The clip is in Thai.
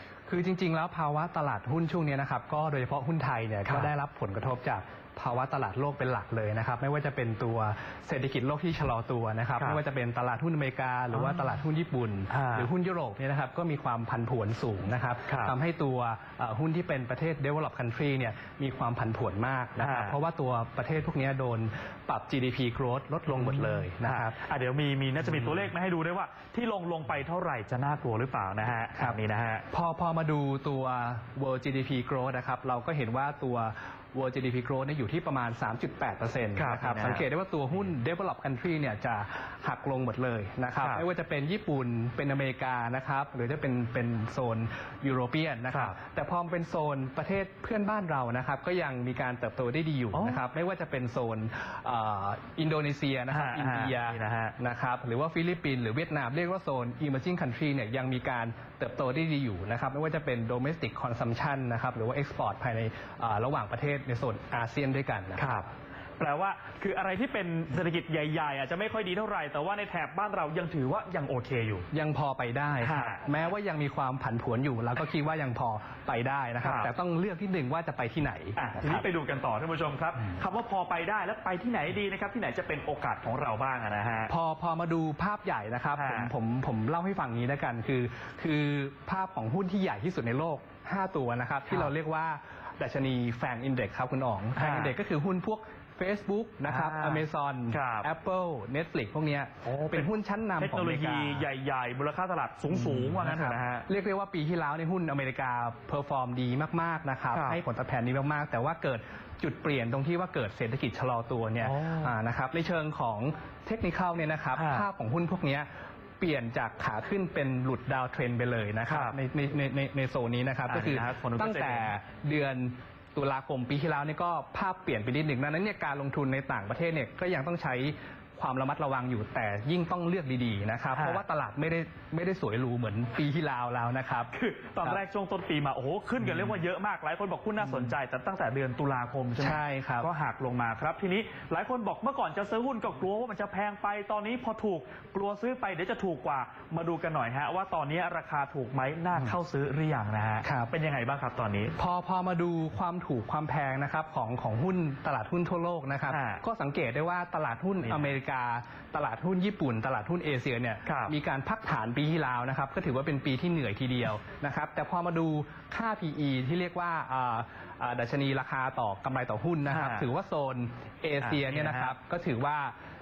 คือจริง ๆ แล้วภาวะตลาดหุ้นช่วงนี้นะครับก็โดยเฉพาะหุ้นไทยเนี่ยก็ได้รับผลกระทบจาก ภาวะตลาดโลกเป็นหลักเลยนะครับ ไม่ว่าจะเป็นตัวเศรษฐกิจโลกที่ชะลอตัวนะครับ ครับไม่ว่าจะเป็นตลาดหุ้นอเมริกา หรือว่าอ๋อตลาดหุ้นญี่ปุ่น ฮะหรือหุ้นยุโรปเนี่ยนะครับก็มีความผันผวนสูงนะครับครับทำให้ตัวเอ่อหุ้นที่เป็นประเทศ develop country เนี่ยมีความผันผวนมากนะครับฮะ เพราะว่าตัวประเทศพวกนี้โดนปรับ GDP growth ลดลงหมดเลยนะครับ อะเดี๋ยวมีมีน่าจะมีตัวเลขมาให้ดูด้วยว่า ที่ลงลงไปเท่าไหร่จะน่ากลัวหรือเปล่านะฮะครับนี่นะฮะ พอพอมาดูตัว World GDP growth นะครับ เราก็เห็นว่าตัว World GDP growth เนี่ยอยู่ที่ประมาณ 3.8%นะคครัรับบนะฮะสังเกตได้ว่าตัวหุ้น develop country เนี่ยจะหักลงหมดเลยนะครับครับไม่ว่าจะเป็นญี่ปุ่นเป็นอเมริกานะครับหรือจะเป็นเป็นโซนยุโรเปียนนะครับครับแต่พอมาเป็นโซนประเทศเพื่อนบ้านเรานะครับก็ยังมีการเติบโตได้ดีอยู่อ๋อนะครับไม่ว่าจะเป็นโซนเอ่ออินโดนีเซียนะครับฮะอินเดียฮะนี่นะฮะนะครับหรือว่าฟิลิปปินส์หรือเวียดนามเรียกว่าโซน emerging country เนี่ยยังมีการเติบโตได้ดีอยู่นะครับไม่ว่าจะเป็น domestic consumption นะครับหรือว่า export ภายในอ่าระหว่างประเทศในโซนอาเซียนด้วยกันนะครับ แปลว่าคืออะไรที่เป็นเศรษฐกิจใหญ่ๆ อาจจะไม่ค่อยดีเท่าไหร่ แต่ว่าในแถบบ้านเรายังถือว่ายังโอเคอยู่ ยังพอไปได้ครับฮะแม้ว่ายังมีความผันผวนอยู่เราก็คิดว่ายังพอไปได้นะครับ ครับ แต่ต้องเลือกที่หนึ่งว่าจะไปที่ไหนอะนะทีคนี้รับไปดูกันต่อท่านผู้ชมครับคำว่าพอไปได้แล้วไปที่ไหนดีนะครับ ที่ไหนจะเป็นโอกาสของเราบ้างอะนะฮะ พอพอมาดูภาพใหญ่นะครับฮะผมผมผมเล่าให้ฟังนี้แล้วกันคือ คือภาพของหุ้นที่ใหญ่ที่สุดในโลก 5 ตัวนะครับ ที่เราเรียกว่า ดัชนีแฟงอินเด็กครับคุณอ๋องแฟงอินเด็กก็คือหุ้นพวก Facebook นะครับอ่า Amazon ครับ Apple Netflix พวกเนี้ยโอ้เป็นหุ้นชั้นนำเทคของโนอโลเมริยีกาใหญ่ๆมูลค่าตลาดสูงๆว่างั้นเถอะนะฮะ เรียกได้ว่าปีที่แล้วในยหุ้นอเมริกาเพอร์ฟอร์มดีมากๆนะครับครับให้ผลตอบแทนดีมากๆ แต่ว่าเกิดจุดเปลี่ยนตรงที่ว่าเกิดเศรษฐกิจชะลอตัวเนี่ยอ๋ออ่านะครับในเชิงของเทคนิคเนี่ยนะครับฮะภาพของหุ้นพวกเนี้ย เปลี่ยนจากขาขึ้นเป็นหลุดดาวเทรนไปเลยนะครับครับในในในในในโซนนี้นะครับอ่าก็คือนี่นะฮะคนดูก็ตั้งจะแต่เห็นเดือนตุลาคมปีที่แล้วเนี่ยก็ภาพเปลี่ยนไปนิดหนึ่งดังนั้นเนี่ยการลงทุนในต่างประเทศเนี่ยก็ยังต้องใช้ ความระมัดระวังอยู่แต่ยิ่งต้องเลือกดีๆนะครับฮะเพราะว่าตลาดไม่ได้ไม่ได้สวยหรูเหมือนปีที่แล้วแล้วนะครับ คือตอนแรกช่วงต้นปีมาโอ้โหขึ้นกันเรียกว่าเยอะมากหลายคนบอกหุ้นน่าสนใจ แต่ตั้งแต่เดือนตุลาคมใช่ไหมใช่ครับก็หักลงมาครับ ทีนี้หลายคนบอกเมื่อก่อนจะซื้อหุ้นก็กลัวว่ามันจะแพงไปตอนนี้พอถูกกลัวซื้อไปเดี๋ยวจะถูกกว่ามาดูกันหน่อยฮะว่าตอนนี้ราคาถูกไหมน่าเข้าซื้อหรือยังนะฮะครับเป็นยังไงบ้างครับตอนนี้ พอพอมาดูความถูกความแพงนะครับของของหุ้นตลาดหุ้นทั่วโลกนะครับฮะก็สังเกตได้ว่าตลาดหุ้นนี่อเมริกา ตลาดหุ้นญี่ปุ่น ตลาดหุ้นเอเชียเนี่ยครับมีการพักฐานปีที่แล้วนะครับก็ถือว่าเป็นปีที่เหนื่อยทีเดียวนะครับแต่พอมาดูค่า PE ที่เรียกว่าอ่าอ่าดัชนีราคาต่อกำไรต่อหุ้นนะครับฮะถือว่าโซนเอเชียเนี่ยนะครับก็ถือว่า